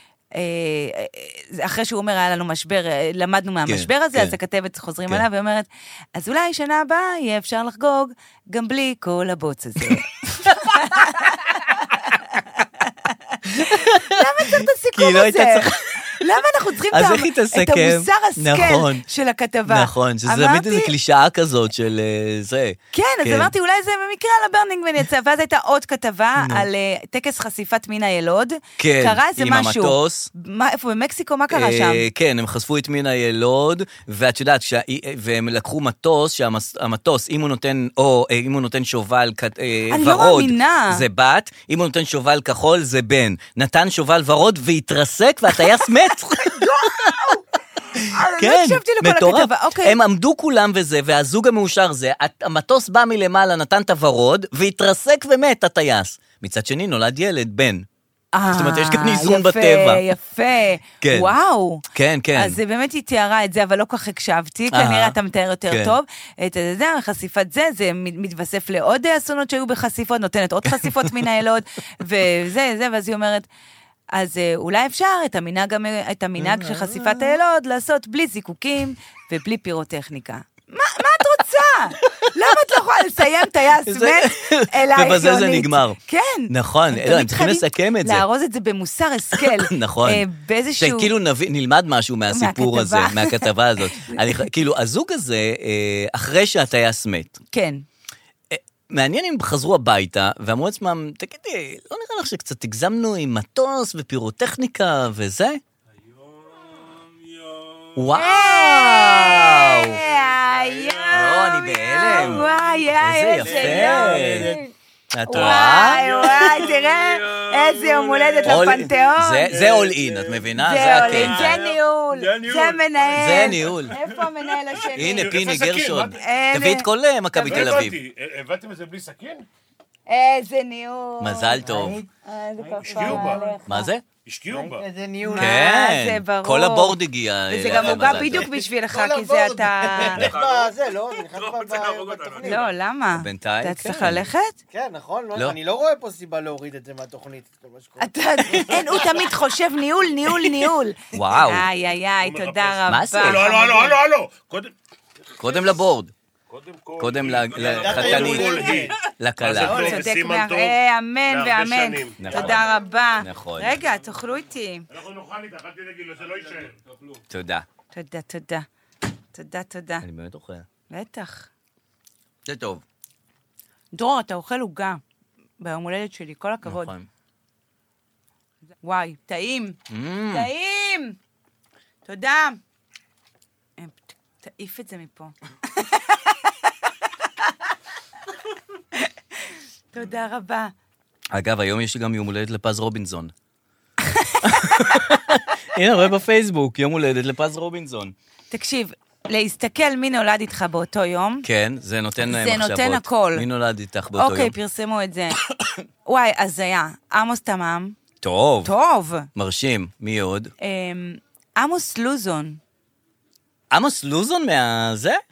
אה, אה, אה, אחרי שהוא אומר, היה לנו משבר, אה, למדנו מהמשבר הזה, כן. אז הכתבת חוזרים כן. עליו ואומרת, אז אולי שנה הבאה יהיה אפשר לחגוג גם בלי כל הבוץ הזה. למה צריך את הסיכום כי הזה? לא הייתה צריכה- למה אנחנו צריכים אז את ה- איך היא את תסכם? המוסר השכל נכון. של הכתבה? נכון, שזה תמיד אמרתי, איזו קלישאה כזאת של אה, זה. כן, אז אמרתי, אולי זה במקרה על הברנינגמן יצא, ואז הייתה עוד כתבה על אה, טקס חשיפת מין הילוד. כן, קרה איזה עם משהו. המטוס. מה- איפה, במקסיקו? מה קרה שם? אה, כן, הם חשפו את מינה ילוד, ואת יודעת, שה- אה, והם לקחו מטוס, שהמטוס, אם הוא נותן, או אה, אם הוא נותן שובל כת- אה, אני לא ורוד, מאמינה. זה בת, אם הוא נותן שובל כחול, זה בן. נתן שובל ורוד והתרסק, והטייס מת. אני לא הקשבתי לכל הכתבה, אוקיי. כן, הם עמדו כולם וזה, והזוג המאושר זה, הת- המטוס בא מלמעלה, נתן את הוורוד, והתרסק ומת הטייס. מצד שני, נולד ילד, בן. אה, זאת אומרת, יש כאן איזון יפה, בטבע. יפה, כן. וואו. כן, כן. אז זה באמת היא תיארה את זה, אבל לא כל כך הקשבתי, אהה. כנראה אתה מתאר יותר כן. טוב. את זה, זה, חשיפת זה, זה מת- מתווסף לעוד אסונות שהיו בחשיפות, נותנת עוד חשיפות מן האלוד, וזה, זה, ואז היא אומרת... אז אה, אולי אפשר את המנהג, המ- את המנהג של חשיפת האלוד לעשות בלי זיקוקים ובלי פירוטכניקה. מה, מה את רוצה? למה את לא יכולה לסיים טייס זה- מת אלא הגיונית? ובזה זה נגמר. כן. נכון, הם לא, תמיד הם צריכים חייבים לסכם את זה. לארוז את זה במוסר השכל. נכון. אה, באיזשהו... שכאילו נביא, נלמד משהו מהסיפור הזה, מהכתבה. מהכתבה הזאת. אני, ח- כאילו, הזוג הזה, אה, אחרי שהטייס מת, כן. מעניין אם חזרו הביתה ואמרו לעצמם, תגידי, לא נראה לך שקצת הגזמנו עם מטוס ופירוטכניקה וזה? אה, וואו! איי, לא, אני בהלם. וואי, איי, איזה יפה. את רואה? וואי, וואי, תראה איזה יום הולדת All- לפנתיאון. זה- זה אול אין, את מבינה? זה זה עולים, הקטע. זה ניהול, זה ניהול. זה מנהל. זה ניהול. איפה המנהל השני? הנה, פיני איפה הסכין? גרשון. מה- תביא את כל אה, מכבי לא תל אביב. הבנתי, הבאתם את זה בלי סכין? איזה ניהול. אה, מזל אה, טוב. איזה השקיעו כפרה בה. עליך. מה זה? השקיעו בה. איזה ניהול. אה, זה כן, ברור. כל הבורד הגיע. וזה אה, גם הוגה מזל טוב. בדיוק בשבילך, כל כי זה הבורד. אתה... זה נכנס בזה, לא? זה נכנס לא, ב- צריך להרוג ב- אותנו. בתוכנית. לא, למה? בינתיים, אתה צריך כן. ללכת? כן, נכון? לא- לא. אני לא רואה פה סיבה להוריד את זה מהתוכנית, את כל מה שקורה. אתה... אין, הוא תמיד חושב ניהול, ניהול, ניהול. וואו. איי, איי, איי, הוא "לא, תודה מחפש. רבה. מה זה? הלו, הלו, הלו, הלו, הלו. קודם- קודם לבורד, קודם כל. קודם ל- לחתנית, לחתנית. לכלה. טוב, צודק לא, וסימן מאה- טוב אה, אמן להרבה ואמן. שנים. נכון. תודה רבה. נכון. רגע, תאכלו איתי. אנחנו נאכל איתך, אל תדאגי לו, זה לא יישאר. תודה. תודה, תודה. תודה, תודה. אני באמת אוכל. בטח. זה טוב. דרור, אתה אוכל עוגה ביום הולדת שלי, כל הכבוד. נכון. וואי, טעים. אמ, טעים! תודה. אה, ת- תעיף את זה מפה. תודה רבה. אגב, היום יש לי גם יום הולדת לפז רובינזון. הנה, רואה בפייסבוק, יום הולדת לפז רובינזון. תקשיב, להסתכל מי נולד איתך באותו יום, כן, זה נותן זה להם מחשבות. נותן הכל. מי נולד איתך באותו אוקיי, יום? פרסמו את זה. וואי, הזיה. עמוס תמם, טוב, טוב. מרשים. מי עוד? אמ, עמוס לוזון, עמוס לוזון מהזה?